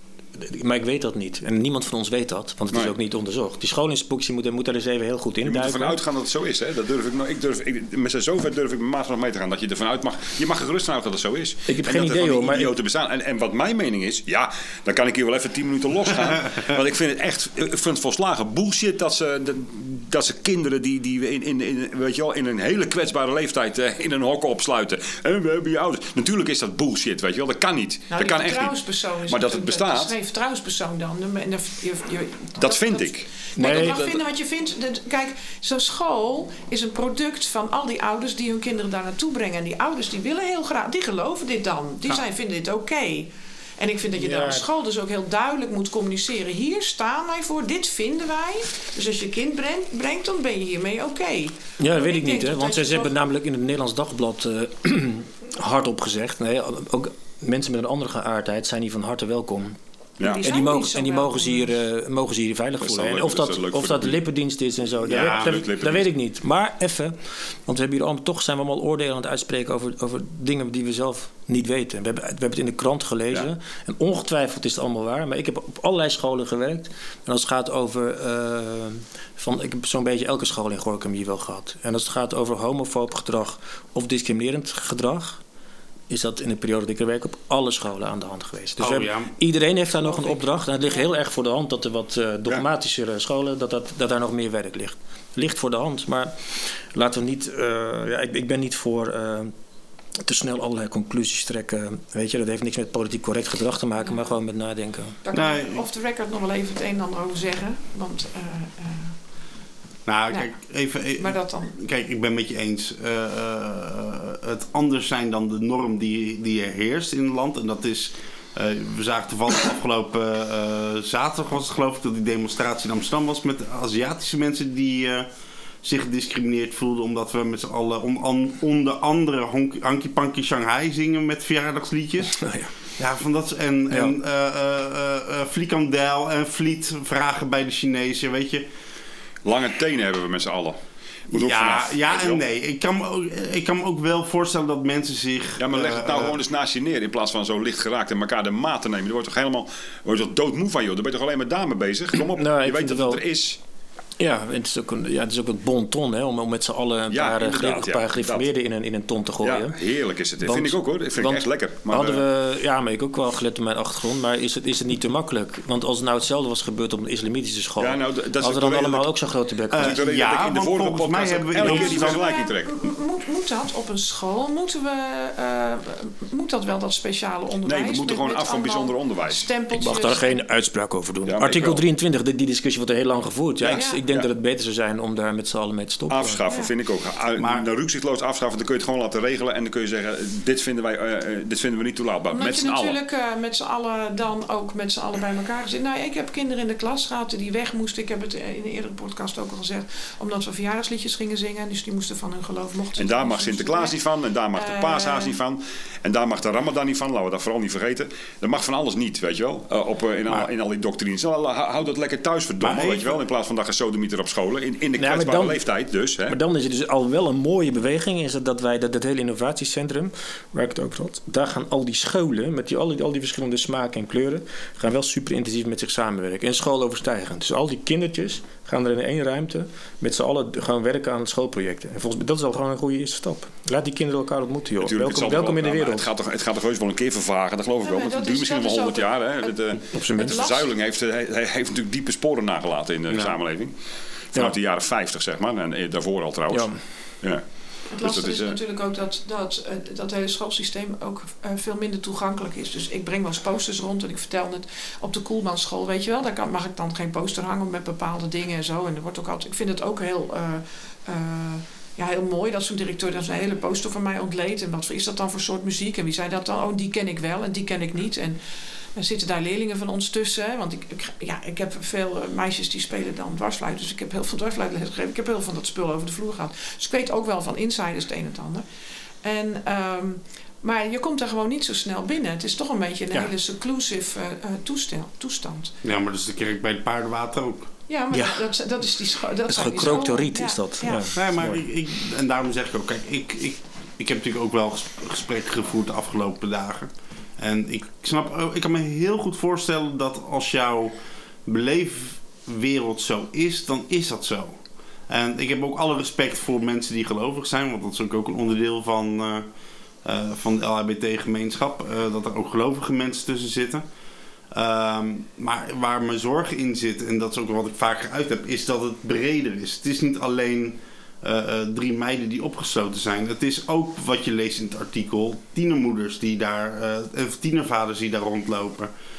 Maar ik weet dat niet. En niemand van ons weet dat, want het is ook niet onderzocht. Die schoolinspectie moet, moet daar eens even heel goed in Je moet ervan uitgaan dat het zo is. Hè? Dat durf ik, nog- ik durf, ik, met zover durf ik mijn maat nog mee te gaan. Dat je ervan uit mag. Je mag er gerust van uit dat het zo is. Ik heb en geen dat er idee, van die hoor, maar idioten bestaan. En, en wat mijn mening is, ja, dan kan ik hier wel even 10 minuten losgaan. want ik vind het echt, ik vind het volslagen bullshit dat ze, dat, dat ze kinderen die, die we in, in, in, weet je wel, in een hele kwetsbare leeftijd eh, in een hok opsluiten. En we hebben je ouders. Natuurlijk is dat bullshit, weet je wel. Dat kan niet. Nou, dat kan echt niet. Maar dat het bestaat. Dat vertrouwenspersoon dan. En dat, je, je, Dat vind ik. Kijk, Nee, je mag dat- vinden wat je vindt. Dat- Kijk, zo'n school is een product van al die ouders die hun kinderen daar naartoe brengen. En die ouders die willen heel graag, die geloven dit dan. Die zijn, vinden dit oké. En ik vind dat je Ja. daar als school dus ook heel duidelijk moet communiceren. Hier staan wij voor, dit vinden wij. Dus als je kind brengt, brengt dan ben je hiermee oké. Ja, dat weet ik niet, hè? dat want dat ze hebben namelijk in het Nederlands Dagblad eh, hardop gezegd. Nee, ook mensen met een andere geaardheid zijn hier van harte welkom. Ja. Die En die, mogen, en die mogen ze hier, dus. eh, mogen ze hier veilig voelen. En of dat of dat de lippendienst is en zo, dat, Ja, dat, weet ik niet. Maar even, want we hebben hier allemaal, toch zijn we allemaal oordelen aan het uitspreken over, over dingen die we zelf niet weten. We hebben, we hebben het in de krant gelezen. Ja. En ongetwijfeld is het allemaal waar. Maar ik heb op allerlei scholen gewerkt. En als het gaat over. eh, van, ik heb zo'n beetje elke school in Gorkum hier wel gehad. En als het gaat over homofoob gedrag of discriminerend gedrag. Is dat in de periode dat ik er werk op alle scholen aan de hand geweest. Dus Oh, we hebben- ja. iedereen heeft daar nog een opdracht. En het ligt heel erg voor de hand dat er wat eh dogmatischere scholen, dat, dat, dat daar nog meer werk ligt. Ligt voor de hand, maar laten we niet. eh, ja, ik, ik ben niet voor eh, te snel allerlei conclusies trekken. Weet je, dat heeft niks met politiek correct gedrag te maken, maar gewoon met nadenken. Daar kan Nee. ik off the record nog wel even het een en ander over zeggen. Want, eh, eh, Nou, kijk, even... e- maar dat dan. Kijk, ik ben met je eens. Eh, eh, het anders zijn dan de norm die, die er heerst in het land. En dat is. eh, we zagen toevallig afgelopen eh, zaterdag was het geloof ik dat die demonstratie in Amsterdam was met Aziatische mensen die eh, zich gediscrimineerd voelden omdat we met z'n allen on- onder andere Hanky Panky Shanghai zingen met verjaardagsliedjes. Nou ja. Ja, van dat en, Ja. en eh, eh, eh, eh, frikandel en vliet vragen bij de Chinezen, weet je. Lange tenen hebben we met z'n allen. Moet ook Ja, vanaf, ja je en nee. Ik kan, me ook, ik kan me ook wel voorstellen dat mensen zich... Ja, maar leg het nou eh, gewoon eens naast je neer in plaats van zo licht geraakt en elkaar de maat te nemen. Je wordt toch helemaal word je toch doodmoe van, joh. Dan ben je toch alleen maar daarmee bezig? Kom op, Nou, je weet dat het het wel- er is. Ja, het is ook een, ja, het is ook een bon ton hè, om, om met z'n allen een Ja, paar, ja, paar gereformeerden in een, in een ton te gooien. Ja, heerlijk is het. Want- vind ik ook hoor. Dat vind ik want echt lekker. Maar, hadden eh, we, ja, maar ik ook wel gelet op mijn achtergrond. Maar is het, is het niet te makkelijk? Want als het nou hetzelfde was gebeurd op een islamitische school... Ja, nou, dat is hadden we dan allemaal ik- ook zo'n grote bek ja, dat ik in de want vorige volgens mij hebben we elke in keer die vergelijking trek. Moet, moet dat op een school? Moeten we, eh, moet dat wel dat speciale onderwijs? Nee, we moeten Met- gewoon met af van bijzonder onderwijs. Ik mag daar geen uitspraak over doen. Ik Artikel wel. 23, die, discussie wordt er heel lang gevoerd. Ja, ik, ik denk Ja. dat het beter zou zijn om daar met z'n allen mee te stoppen. Afschaffen Ja. vind ik ook. Uh, Maar- nou, rukzichtloos afschaffen, dan kun je het gewoon laten regelen. En dan kun je zeggen, dit vinden, wij, eh, eh, dit vinden we niet toelaatbaar. Omdat Met je z'n allen. natuurlijk eh, met z'n allen dan ook met z'n allen bij elkaar gezet. Nou, ik heb kinderen in de klas gehad die weg moesten. Ik heb het in een eerdere podcast ook al gezegd. Omdat we verjaardagsliedjes gingen zingen. Dus die moesten van hun geloof mochten. En daar mag Sinterklaas niet van, en daar mag de paashaas niet van, en daar mag de Ramadan niet van, laten we dat vooral niet vergeten. Er mag van alles niet, weet je wel, op, in, al, Maar- in al die doctrines. Nou, hou houd dat lekker thuis, verdomme, weet je wel, in plaats van dat op scholen. In, in de kwetsbare dan- leeftijd dus. Hè. Maar dan is het dus al wel een mooie beweging. Is dat, dat wij dat, dat hele innovatiecentrum, waar ik het over had, daar gaan al die scholen met die, al, die, al die verschillende smaken en kleuren, gaan wel super intensief met zich samenwerken. En schooloverstijgend. Dus al die kindertjes gaan er in één ruimte met z'n allen gaan werken aan schoolprojecten. En volgens mij, dat is al gewoon een goede eerste stap. Laat die kinderen elkaar ontmoeten, joh. Natuurlijk, welkom in de nou, wereld. Het gaat, toch, het gaat toch heus wel een keer vervagen, dat geloof ik Ja, wel. Want het dat duurt is- misschien wel is 100 ook jaar. Hè. het- Het, eh, Op zijn de verzuiling heeft, eh, hij heeft natuurlijk diepe sporen nagelaten in de Ja. samenleving. Vanuit de jaren 50, zeg maar. En eh, daarvoor al trouwens. Ja. Ja. Het Dus lastige dat is, is, eh, natuurlijk ook dat dat, eh, dat hele schoolsysteem ook eh, veel minder toegankelijk is. Dus ik breng wel eens posters rond en ik vertel het op de Koelmanschool, weet je wel. Daar kan, mag ik dan geen poster hangen met bepaalde dingen en zo. En er wordt ook altijd, ik vind het ook heel... ja, heel mooi dat zo'n directeur dan zijn hele poster van mij ontleed. En wat is dat dan voor soort muziek? En wie zei dat dan? Oh, die ken ik wel en die ken ik niet. En er zitten daar leerlingen van ons tussen. hè. Want ik, ik, ja, ik heb veel eh, meisjes die spelen dan dwarsfluit. Dus ik heb heel veel dwarsfluitles gegeven. Ik heb heel veel van dat spul over de vloer gehad. Dus ik weet ook wel van insiders het een en het ander. En, ehm, maar je komt er gewoon niet zo snel binnen. Het is toch een beetje een Ja. hele seclusive eh, eh, toestel, toestand. Ja, maar dat is de kerk bij het paardenwater ook. Ja, maar Ja. Dat, dat is die dat Dat is gekrookte riet, Ja, is dat. Ja. Nee, maar ik, ik, en daarom zeg ik ook, kijk, ik, ik, ik heb natuurlijk ook wel ges- gesprekken gevoerd de afgelopen dagen. En ik snap, ook- ik kan me heel goed voorstellen dat als jouw beleefwereld zo is, dan is dat zo. En ik heb ook alle respect voor mensen die gelovig zijn, want dat is ook, een onderdeel van, eh, eh, van de LHBT-gemeenschap, eh, dat er ook gelovige mensen tussen zitten. Ehm, maar waar mijn zorg in zit, en dat is ook wat ik vaak geuit heb, is dat het breder is. Het is niet alleen drie meiden die opgesloten zijn. Het is ook wat je leest in het artikel: tienermoeders die daar, eh, tienervaders die daar rondlopen.